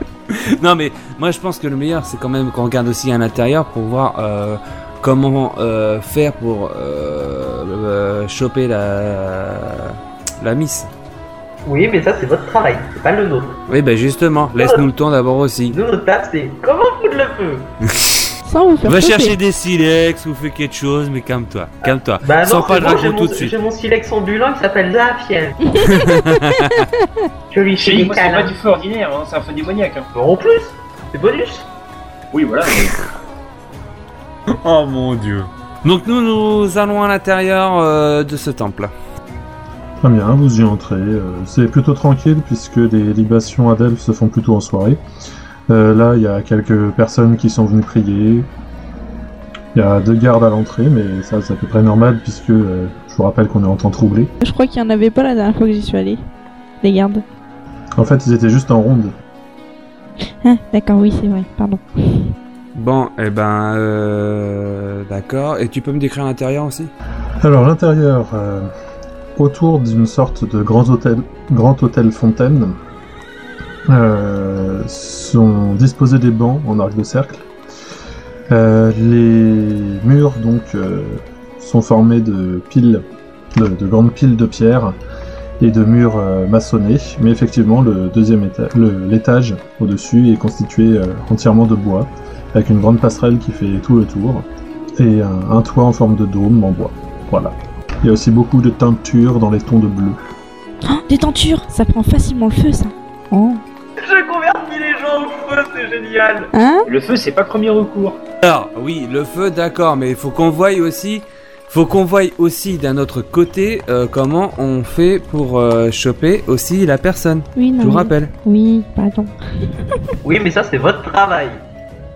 Non mais moi je pense que le meilleur c'est quand même qu'on regarde aussi à l'intérieur pour voir euh, comment euh, faire pour euh, euh, choper la la miss. Oui, mais ça, c'est votre travail, c'est pas le nôtre. Oui ben justement, laisse-nous le temps d'abord aussi. Nous, notre taf, c'est comment foutre le feu Sans vous faire Va chauffer. chercher des silex ou fais quelque chose mais calme-toi, calme-toi. Bah non, Sans pas c'est le bon, raconter j'ai mon- tout de suite. J'ai mon silex ambulant qui s'appelle Zafiel. Je lui fais Chez des moi, c'est pas câlins. du feu ordinaire, hein, c'est un feu démoniaque. Hein. En plus, c'est bonus. Oui, voilà. mais- Oh mon dieu. Donc nous nous allons à l'intérieur euh, de ce temple. Très bien, vous y entrez. Euh, C'est plutôt tranquille puisque les libations à Delphes se font plutôt en soirée. Euh, là, il y a quelques personnes qui sont venues prier. Il y a deux gardes à l'entrée, mais ça, c'est à peu près normal puisque euh, je vous rappelle qu'on est en temps troublé. Je crois qu'il n'y en avait pas la dernière fois que j'y suis allée. Les gardes. En fait, ils étaient juste en ronde. Ah, d'accord, oui, c'est vrai, pardon. Bon, eh ben euh, d'accord. Et tu peux me décrire l'intérieur aussi Alors, l'intérieur, euh, autour d'une sorte de grand hôtel, grand hôtel fontaine, euh, sont disposés des bancs en arc de cercle. Euh, les murs, donc, euh, sont formés de piles, de, de grandes piles de pierres et de murs euh, maçonnés, mais effectivement, le deuxième étage, l'étage au-dessus est constitué euh, entièrement de bois, avec une grande passerelle qui fait tout le tour, et un- un toit en forme de dôme en bois. Voilà. Il y a aussi beaucoup de teintures dans les tons de bleu. Oh, des tentures Ça prend facilement le feu, ça. Oh. Je convertis les gens au feu, c'est génial. Hein Le feu, c'est pas le premier recours. Alors, oui, le feu, d'accord, mais il faut qu'on voie aussi, faut qu'on voie aussi d'un autre côté euh, comment on fait pour euh, choper aussi la personne. Oui, non. Je vous mais- rappelle. Oui, pardon. Oui, mais ça, c'est votre travail.